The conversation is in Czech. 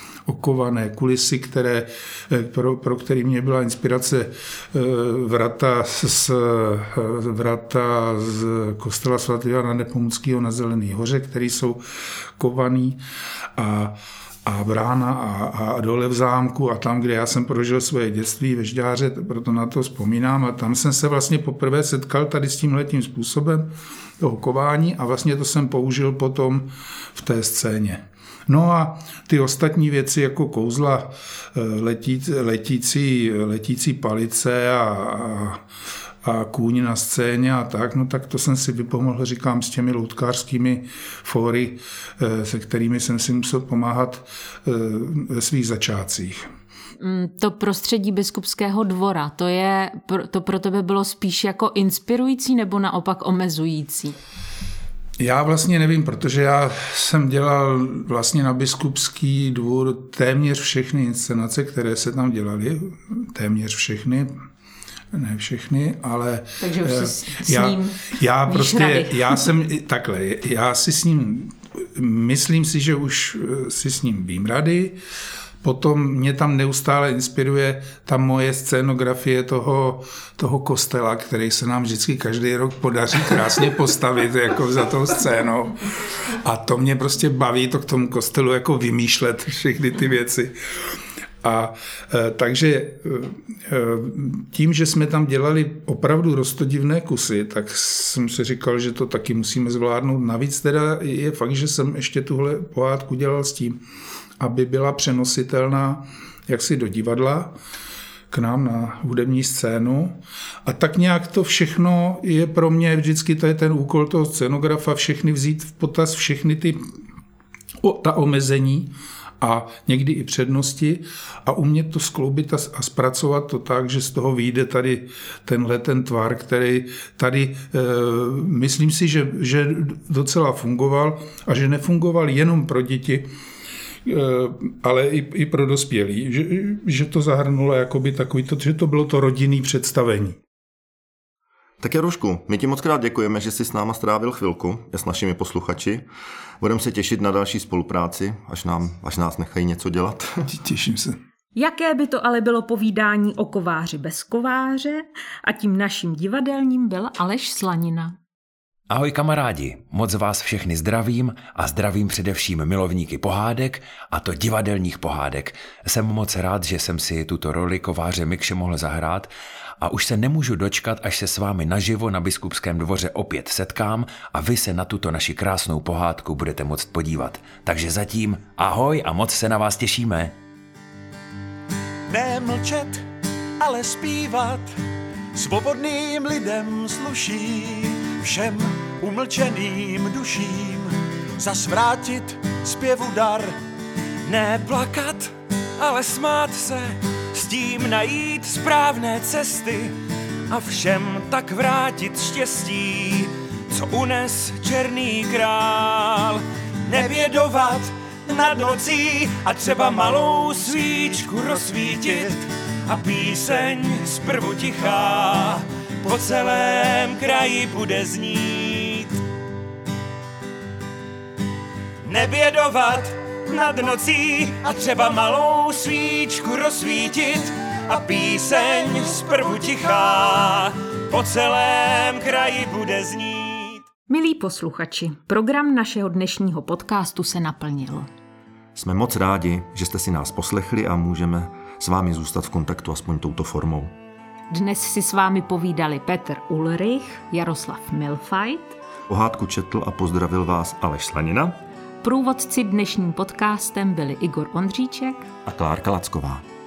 okované kulisy, které, eh, pro, pro který mě byla inspirace eh, vrata z, eh, vrata z kostela svatého Jana Nepomuckého na Zelený hoře, které jsou kovaný a a brána a, a dole v zámku a tam, kde já jsem prožil svoje dětství ve Žďáře, proto na to vzpomínám a tam jsem se vlastně poprvé setkal tady s tímhletím způsobem toho kování a vlastně to jsem použil potom v té scéně. No a ty ostatní věci jako kouzla, eh, letící, letící, letící palice a, a a kůň na scéně a tak, no tak to jsem si vypomohl, říkám, s těmi loutkářskými fóry, eh, se kterými jsem si musel pomáhat eh, ve svých začátcích. Mm, to prostředí biskupského dvora, to, je, to pro tebe bylo spíš jako inspirující nebo naopak omezující? Já vlastně nevím, protože já jsem dělal vlastně na biskupský dvůr téměř všechny inscenace, které se tam dělaly, téměř všechny, ne všechny, ale Takže už eh, si s já, ním já prostě, rady. já jsem takhle, já si s ním, myslím si, že už eh, si s ním vím rady, Potom mě tam neustále inspiruje ta moje scénografie toho, toho kostela, který se nám vždycky každý rok podaří krásně postavit jako za tou scénou. A to mě prostě baví to k tomu kostelu jako vymýšlet všechny ty věci. A e, takže e, tím, že jsme tam dělali opravdu rostodivné kusy, tak jsem si říkal, že to taky musíme zvládnout. Navíc teda je fakt, že jsem ještě tuhle pohádku dělal s tím, aby byla přenositelná jaksi do divadla k nám na hudební scénu. A tak nějak to všechno je pro mě vždycky, to je ten úkol toho scenografa, všechny vzít v potaz, všechny ty o, ta omezení a někdy i přednosti a umět to skloubit a, a zpracovat to tak, že z toho vyjde tady tenhle ten tvar, který tady e, myslím si, že, že docela fungoval a že nefungoval jenom pro děti, ale i, i pro dospělí, že, že to zahrnulo jakoby takový, to, že to bylo to rodinný představení. Tak Jarušku, my ti moc krát děkujeme, že jsi s náma strávil chvilku s našimi posluchači. Budeme se těšit na další spolupráci, až, nám, až nás nechají něco dělat. Těším se. Jaké by to ale bylo povídání o kováři bez kováře a tím naším divadelním byl Aleš Slanina. Ahoj kamarádi, moc vás všechny zdravím a zdravím především milovníky pohádek a to divadelních pohádek. Jsem moc rád, že jsem si tuto roli kováře Mikše mohl zahrát a už se nemůžu dočkat, až se s vámi naživo na biskupském dvoře opět setkám a vy se na tuto naši krásnou pohádku budete moct podívat. Takže zatím ahoj a moc se na vás těšíme. Nemlčet, ale zpívat, svobodným lidem sluší, všem umlčeným duším, zasvrátit zpěvu dar. Neplakat, ale smát se, s tím najít správné cesty a všem tak vrátit štěstí, co unes černý král. Nevědovat nad nocí a třeba malou svíčku rozsvítit a píseň zprvu tichá po celém kraji bude znít. Nebědovat nad nocí a třeba malou svíčku rozsvítit a píseň zprvu tichá po celém kraji bude znít. Milí posluchači, program našeho dnešního podcastu se naplnil. Jsme moc rádi, že jste si nás poslechli a můžeme s vámi zůstat v kontaktu aspoň touto formou. Dnes si s vámi povídali Petr Ulrich, Jaroslav Milfajt. Pohádku četl a pozdravil vás Aleš Slanina. Průvodci dnešním podcastem byli Igor Ondříček a Klárka Lacková.